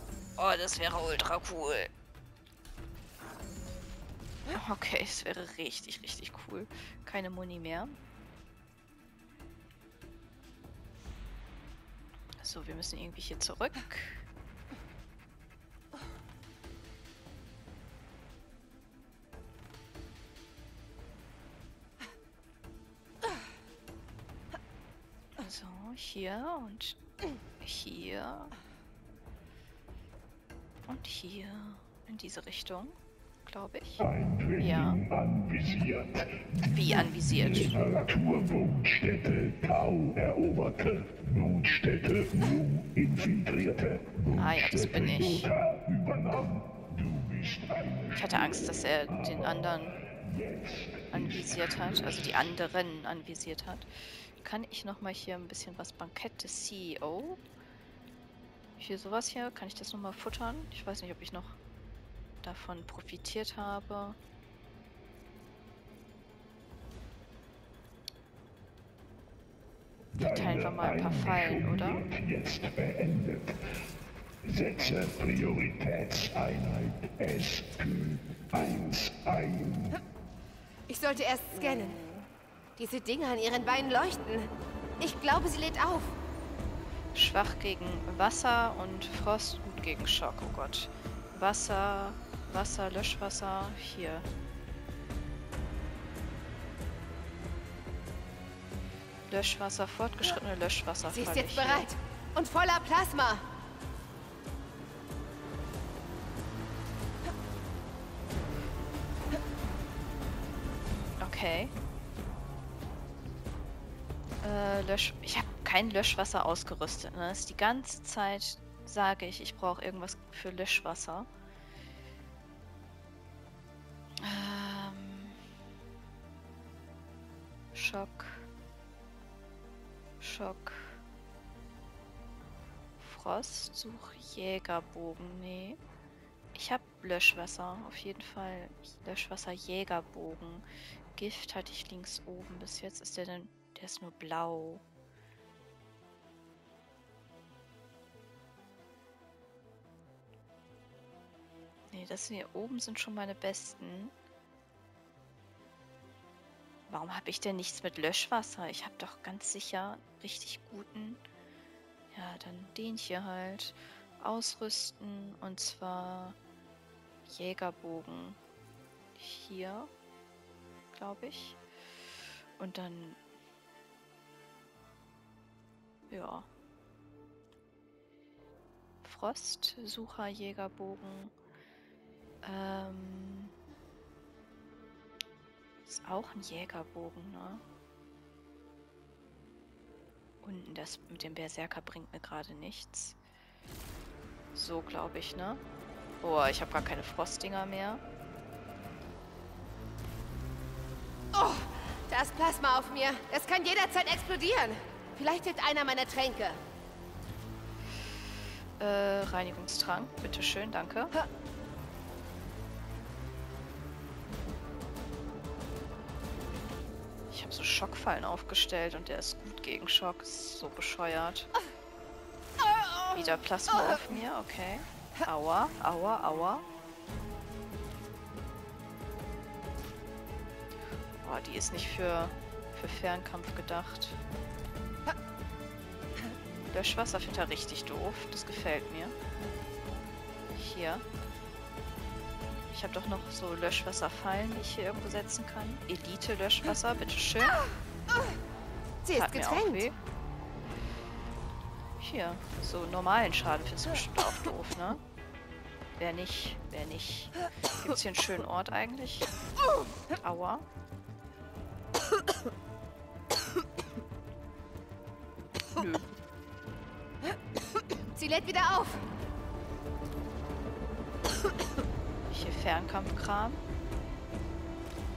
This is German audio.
Oh, das wäre ultra cool. Okay, es wäre richtig, richtig cool. Keine Muni mehr. So, wir müssen irgendwie hier zurück. So, hier und hier. Und hier. In diese Richtung, glaube ich. Ja. anvisiert. Wie anvisiert. Temperaturbrutstätte Tau eroberte. Brutstätte Mu infiltrierte. Ah ja, das bin ich. Übernahm. Ich hatte Angst, dass er den anderen anvisiert hat, also die anderen anvisiert hat. Kann ich noch mal hier ein bisschen was Bankett des CEO? Hier sowas hier, kann ich das noch mal futtern? Ich weiß nicht, ob ich noch davon profitiert habe. Verteilen wir mal ein paar Fallen, oder? Jetzt beendet. Setze Prioritätseinheit SQ1 ein. Ich sollte erst scannen. Diese Dinge an ihren Beinen leuchten. Ich glaube, sie lädt auf. Schwach gegen Wasser und Frost gut gegen Schock. Oh Gott. Wasser, Wasser, Löschwasser. Hier. Löschwasser, fortgeschrittene Löschwasser. Sie ist jetzt hier. bereit. Und voller Plasma. Okay. Lösch... Ich habe kein Löschwasser ausgerüstet. Ne? Ist die ganze Zeit sage ich, ich brauche irgendwas für Löschwasser. Ähm... Schock. Schock. Frost. Such Jägerbogen. Nee. Ich habe Löschwasser, auf jeden Fall. Löschwasser, Jägerbogen. Gift hatte ich links oben. Bis jetzt ist der denn. Der ist nur blau. das hier oben sind schon meine besten. Warum habe ich denn nichts mit Löschwasser? Ich habe doch ganz sicher richtig guten. Ja, dann den hier halt. Ausrüsten und zwar Jägerbogen hier, glaube ich. Und dann ja. Frostsucher Jägerbogen. Ähm, ist auch ein Jägerbogen, ne? Unten das mit dem Berserker bringt mir gerade nichts. So, glaube ich, ne? Boah, ich habe gar keine Frostdinger mehr. Oh, da ist Plasma auf mir. Es kann jederzeit explodieren. Vielleicht hilft einer meiner Tränke. Äh, Reinigungstrank, bitteschön, danke. Ich habe so Schockfallen aufgestellt und der ist gut gegen Schock. Ist so bescheuert. Wieder Plasma auf mir, okay. Aua, aua, aua. Boah, die ist nicht für, für Fernkampf gedacht. Löschwasser finde ich richtig doof. Das gefällt mir. Hier. Ich habe doch noch so Löschwasserfallen, die ich hier irgendwo setzen kann. Elite-Löschwasser, bitteschön. Sie ist Hat mir auch getränkt. weh. Hier, so normalen Schaden findest du bestimmt auch doof, ne? Wer nicht, wer nicht. Gibt's hier einen schönen Ort eigentlich? Aua. Lädt wieder auf. Hier Fernkampfkram.